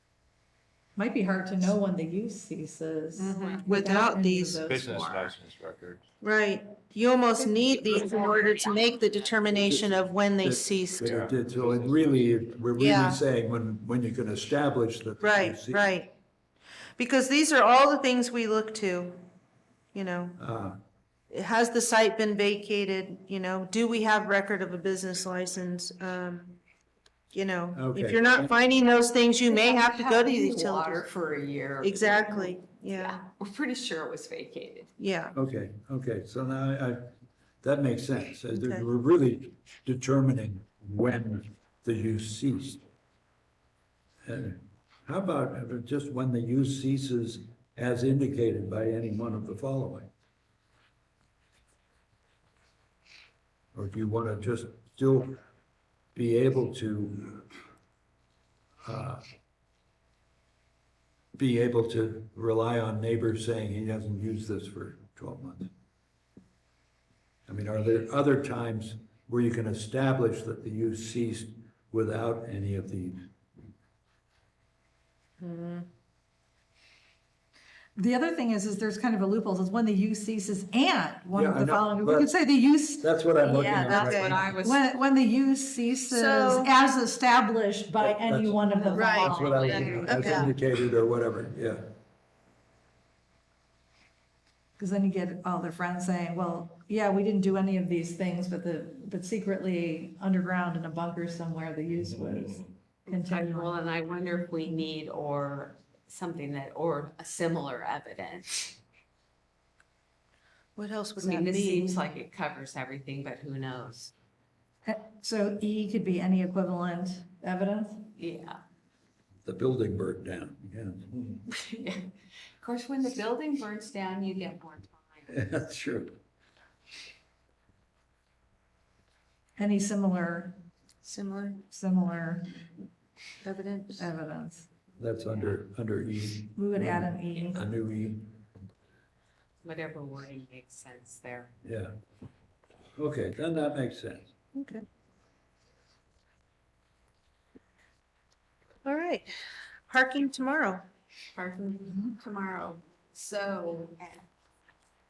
Might be hard to know when the use ceases. Mhm. any Without of these. those Business four. license record. Right, you almost need these in order to make the determination of when they ceased. They did, so it really, we're Yeah. really saying when, when you can establish that. Right, right. Because these are all the things we look to, you know. Uh, Has the site been vacated, you know? Do we have record of a business license? Um, You know, if Okay. you're not finding those things, you may have to go to the Haven't had Water utilities. for a year. Exactly, Yeah, yeah, we're pretty sure it was vacated. yeah, okay, okay, so now I, that makes sense. Uh, Okay. We're really determining when the use ceased. And how about uh, just when the use ceases as indicated by any one of the following? Or do you want to just still be able to uh, be able to rely on neighbors saying he hasn't used this for twelve months? I mean, are there other times where you can establish that the use ceased without any of these? The other thing is, is there's kind of a loophole, is when the use ceases and one Yeah, of I the know, following, we but- could say the use, That's what I'm looking Yeah, at that's right what now. I was. when, when the use ceases So- as established by That- any that's- one of the Right. following. That's what I was looking at, as Okay. indicated or whatever, yeah. Because then you get all their friends saying, well, yeah, we didn't do any of these things, but the, but secretly underground in a bunker somewhere, the use was Well, Mm-hmm. continual. and I wonder if we need or something that, or a similar evidence. what else would I mean, that this be? seems like it covers everything, but who knows? Eh, So E could be any equivalent evidence? Yeah. The building burned down, yeah. Of course, when the building burns down, you get more time. That's true. Any similar, Similar similar evidence? evidence? That's under, under E, We would add an E. a new E, Whatever wording makes sense there. yeah. Okay, then that makes sense. Okay. All right, parking tomorrow. Pardon tomorrow. So